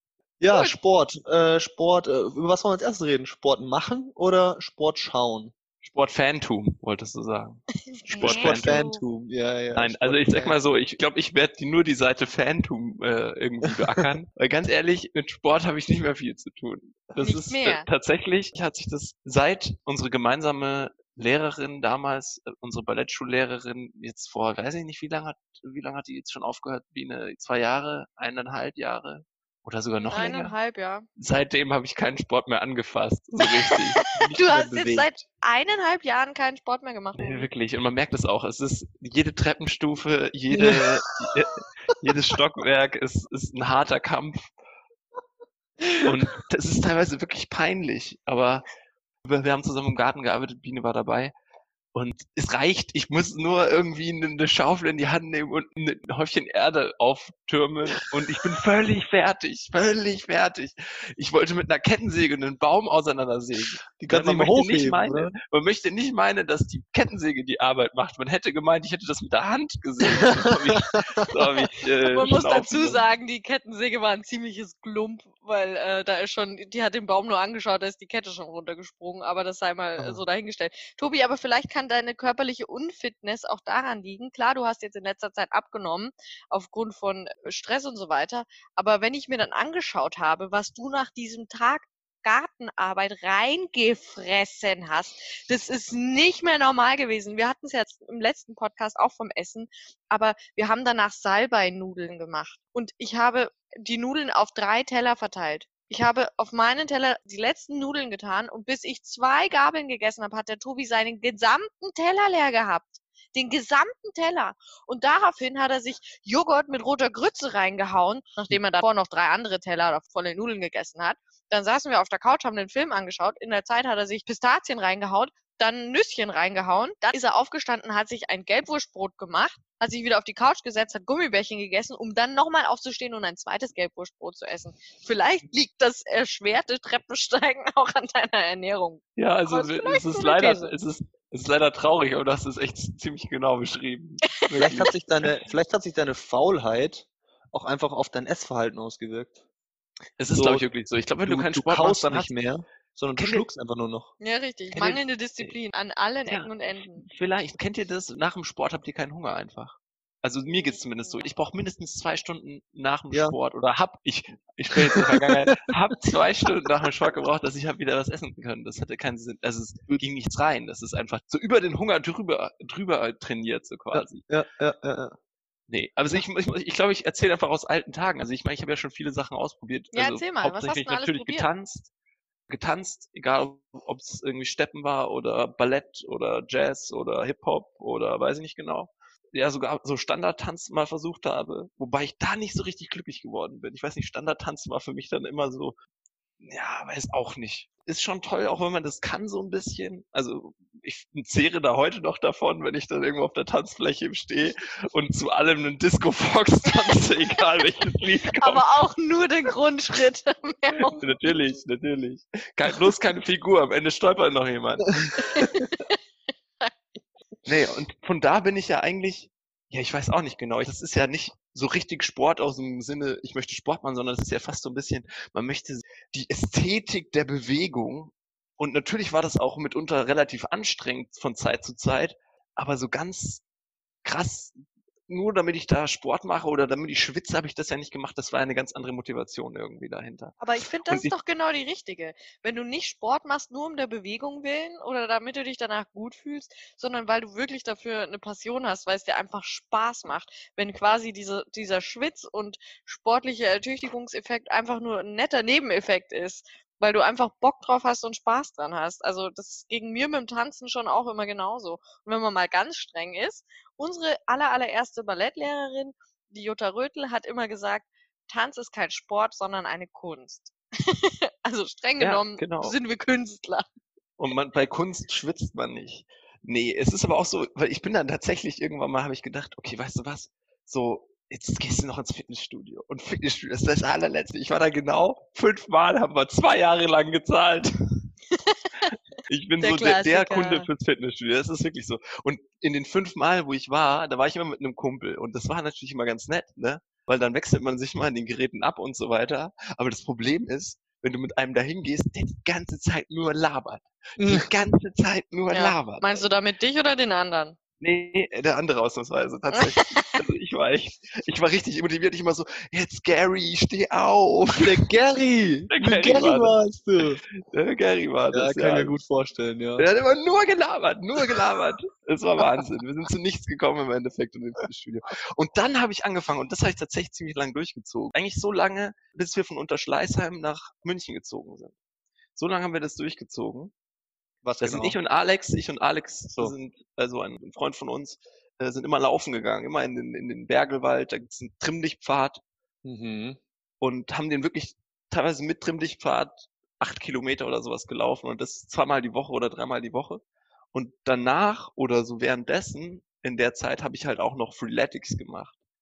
Ja. Sport. Äh, Sport, äh, über was wollen wir als erstes reden? Sport machen oder Sport schauen? Sport-Phantom, wolltest du sagen. Sport- Sport Phantom. Phantom, ja, ja. Nein, also ich sag mal so, ich glaube, ich werde nur die Seite Phantom äh, irgendwie beackern. Weil ganz ehrlich, mit Sport habe ich nicht mehr viel zu tun. Das Nicht ist mehr. Äh, tatsächlich hat sich das seit unsere gemeinsame Lehrerin damals, äh, unsere Ballettschullehrerin, jetzt vor, weiß ich nicht, wie lange hat, wie lange hat die jetzt schon aufgehört? Wie eine, zwei Jahre, eineinhalb Jahre oder sogar noch länger? Eineinhalb, ja. Seitdem habe ich keinen Sport mehr angefasst, so richtig. Du hast jetzt bewegt. seit eineinhalb Jahren keinen Sport mehr gemacht. Nee, wirklich. Und man merkt es auch. Es ist jede Treppenstufe, jede, je, jedes Stockwerk ist, ist ein harter Kampf. Und das ist teilweise wirklich peinlich. Aber wir wir haben zusammen im Garten gearbeitet, Biene war dabei. Und es reicht. Ich muss nur irgendwie eine, eine Schaufel in die Hand nehmen und ein Häufchen Erde auftürmen. Und ich bin völlig fertig. Völlig fertig. Ich wollte mit einer Kettensäge einen Baum auseinandersägen. Die kannst du man, möchte nicht meinen, oder? man möchte nicht meinen, dass die Kettensäge die Arbeit macht. Man hätte gemeint, ich hätte das mit der Hand gesehen. Ich, ich, äh, Man muss dazu sagen, die Kettensäge war ein ziemliches Glump, weil äh, da ist schon, die hat den Baum nur angeschaut, da ist die Kette schon runtergesprungen, aber das sei mal Ah. so dahingestellt. Tobi, aber vielleicht kann deine körperliche Unfitness auch daran liegen. Klar, du hast jetzt in letzter Zeit abgenommen, aufgrund von äh, Stress und so weiter, aber wenn ich mir dann angeschaut habe, was du nach diesem Tag Gartenarbeit reingefressen hast. Das ist nicht mehr normal gewesen. Wir hatten es jetzt im letzten Podcast auch vom Essen, aber wir haben danach Salbei-Nudeln gemacht. Und ich habe die Nudeln auf drei Teller verteilt. Ich habe auf meinen Teller die letzten Nudeln getan und bis ich zwei Gabeln gegessen habe, hat der Tobi seinen gesamten Teller leer gehabt. Den gesamten Teller. Und daraufhin hat er sich Joghurt mit roter Grütze reingehauen, nachdem er davor noch drei andere Teller volle Nudeln gegessen hat. Dann saßen wir auf der Couch, haben den Film angeschaut. In der Zeit hat er sich Pistazien reingehauen, dann ein Nüsschen reingehauen. Dann ist er aufgestanden, hat sich ein Gelbwurstbrot gemacht, hat sich wieder auf die Couch gesetzt, hat Gummibärchen gegessen, um dann nochmal aufzustehen und ein zweites Gelbwurstbrot zu essen. Vielleicht liegt das erschwerte Treppensteigen auch an deiner Ernährung. Ja, also ist es vielleicht ist leider, es ist, es ist leider traurig, aber das ist echt ziemlich genau beschrieben. Vielleicht hat sich deine, vielleicht hat sich deine Faulheit auch einfach auf dein Essverhalten ausgewirkt. Es ist, So, glaube ich, wirklich so. Ich glaube, wenn du, keinen Sport machst, kaust dann nicht hast mehr, sondern du ihr- schluckst einfach nur noch. Ja, richtig. Kennt ihr- Mangelnde Disziplin an allen Ja. Ecken und Enden. Vielleicht kennt ihr das, nach dem Sport habt ihr keinen Hunger einfach. Also mir geht's zumindest so. Ich brauche mindestens zwei Stunden nach dem Ja. Sport oder hab, ich, ich spreche jetzt in der Vergangenheit, hab zwei Stunden nach dem Sport gebraucht, dass ich hab wieder was essen können. Das hatte keinen Sinn. Also es ging nichts rein. Das ist einfach so über den Hunger drüber, drüber trainiert, so quasi. Ja, ja, ja, ja. Nee, also ich, ich, ich glaube, ich erzähle einfach aus alten Tagen. Also ich meine, ich habe ja schon viele Sachen ausprobiert. Ja, also erzähl mal, was hast du alles natürlich probiert? getanzt. Getanzt, egal ob es irgendwie Steppen war oder Ballett oder Jazz oder Hip-Hop oder weiß ich nicht genau. Ja, sogar so Standardtanz mal versucht habe, wobei ich da nicht so richtig glücklich geworden bin. Ich weiß nicht, Standardtanz war für mich dann immer so, ja, weiß auch nicht. Ist schon toll, auch wenn man das kann so ein bisschen. Also ich zehre da heute noch davon, wenn ich dann irgendwo auf der Tanzfläche stehe und zu allem einen Disco Fox tanze, egal welches Lied kommt. Aber auch nur den Grundschritt. Natürlich, natürlich. Kein, bloß keine Figur, am Ende stolpert noch jemand. nee, und von da bin ich ja eigentlich, ja, ich weiß auch nicht genau. Das ist ja nicht so richtig Sport aus dem Sinne, ich möchte Sport machen, sondern es ist ja fast so ein bisschen, man möchte die Ästhetik der Bewegung. Und natürlich war das auch mitunter relativ anstrengend von Zeit zu Zeit, aber so ganz krass, nur damit ich da Sport mache oder damit ich schwitze, habe ich das ja nicht gemacht. Das war eine ganz andere Motivation irgendwie dahinter. Aber ich finde, das Und ist doch genau die richtige. Wenn du nicht Sport machst, nur um der Bewegung willen oder damit du dich danach gut fühlst, sondern weil du wirklich dafür eine Passion hast, weil es dir einfach Spaß macht. Wenn quasi diese, dieser Schwitz- und sportliche Ertüchtigungseffekt einfach nur ein netter Nebeneffekt ist, weil du einfach Bock drauf hast und Spaß dran hast. Also das ist gegen mir mit dem Tanzen schon auch immer genauso. Und wenn man mal ganz streng ist, unsere aller, allererste Ballettlehrerin, die Jutta Rötel, hat immer gesagt, Tanz ist kein Sport, sondern eine Kunst. also streng Ja, genommen genau. sind wir Künstler. Und man, bei Kunst schwitzt man nicht. Nee, es ist aber auch so, weil ich bin dann tatsächlich irgendwann mal, habe ich gedacht, okay, weißt du was, so, jetzt gehst du noch ins Fitnessstudio. Und Fitnessstudio ist das allerletzte. Ich war da genau fünfmal, haben wir zwei Jahre lang gezahlt. Ich bin Der so der, der. Kunde fürs Fitnessstudio. Das ist wirklich so. Und in den fünf Mal, wo ich war, da war ich immer mit einem Kumpel. Und das war natürlich immer ganz nett, ne? Weil dann wechselt man sich mal in den Geräten ab und so weiter. Aber das Problem ist, wenn du mit einem dahin gehst, der die ganze Zeit nur labert. Die ganze Zeit nur Ja. labert. Meinst du damit dich oder den anderen? Nee, der andere ausnahmsweise, tatsächlich. also ich war echt, ich war richtig motiviert. Ich immer so, jetzt Gary, steh auf. Der Gary! Der Gary Gary war warst du! Der Gary war Ja, das. kann ich mir gut vorstellen, ja. Der hat immer nur gelabert, nur gelabert. Es war Wahnsinn. Wir sind zu nichts gekommen im Endeffekt in dem Studio. Und dann habe ich angefangen und das habe ich tatsächlich ziemlich lang durchgezogen. Eigentlich so lange, bis wir von Unterschleißheim nach München gezogen sind. So lange haben wir das durchgezogen. Was Das genau? sind ich und Alex. Ich und Alex So. sind, also ein Freund von uns, äh, sind immer laufen gegangen, immer in den, in den Bergelwald. Da gibt's einen Trimmlichtpfad Mhm. und haben den wirklich teilweise mit Trimmlichtpfad acht Kilometer oder sowas gelaufen und das zweimal die Woche oder dreimal die Woche. Und danach oder so währenddessen, in der Zeit, habe ich halt auch noch Freeletics gemacht.